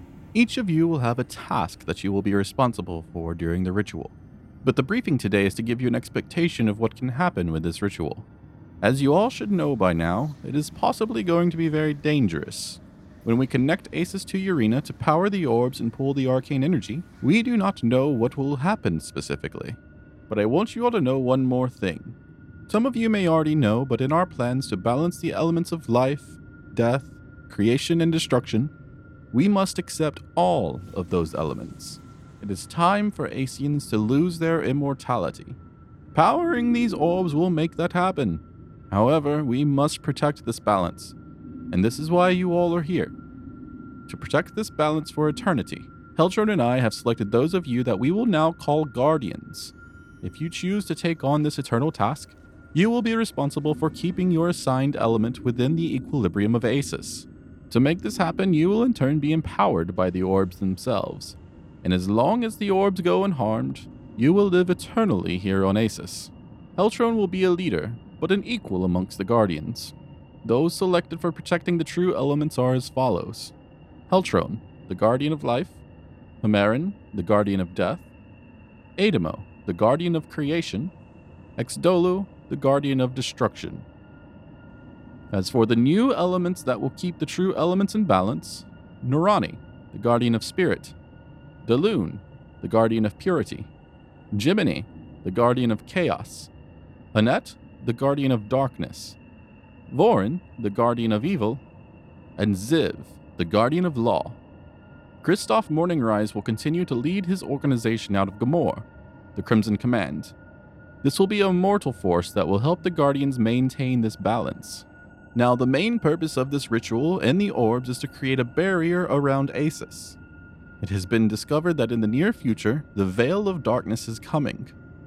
Each of you will have a task that you will be responsible for during the ritual, but the briefing today is to give you an expectation of what can happen with this ritual. As you all should know by now, it is possibly going to be very dangerous. When we connect Aces to Urena to power the orbs and pull the arcane energy, we do not know what will happen specifically. But I want you all to know one more thing. Some of you may already know, but in our plans to balance the elements of life, death, creation, and destruction, we must accept all of those elements. It is time for Asians to lose their immortality. Powering these orbs will make that happen. However, we must protect this balance. And this is why you all are here. To protect this balance for eternity, Heltron and I have selected those of you that we will now call Guardians. If you choose to take on this eternal task, you will be responsible for keeping your assigned element within the equilibrium of Aces. To make this happen, you will in turn be empowered by the orbs themselves. And as long as the orbs go unharmed, you will live eternally here on Asus. Eltron will be a leader, but an equal amongst the Guardians. Those selected for protecting the true elements are as follows Heltron, the Guardian of Life, Hamarin, the Guardian of Death, Adamo, the Guardian of Creation, Exdolu, the Guardian of Destruction. As for the new elements that will keep the true elements in balance, Nurani, the Guardian of Spirit, Daloon, the Guardian of Purity, Jiminy, the Guardian of Chaos, Annette, the Guardian of Darkness, Vorin, the Guardian of Evil, and Ziv, the Guardian of Law. Christoph Morningrise will continue to lead his organization out of Gamor, the Crimson Command. This will be a mortal force that will help the Guardians maintain this balance. Now, the main purpose of this ritual and the orbs is to create a barrier around Asus. It has been discovered that in the near future, the Veil of Darkness is coming.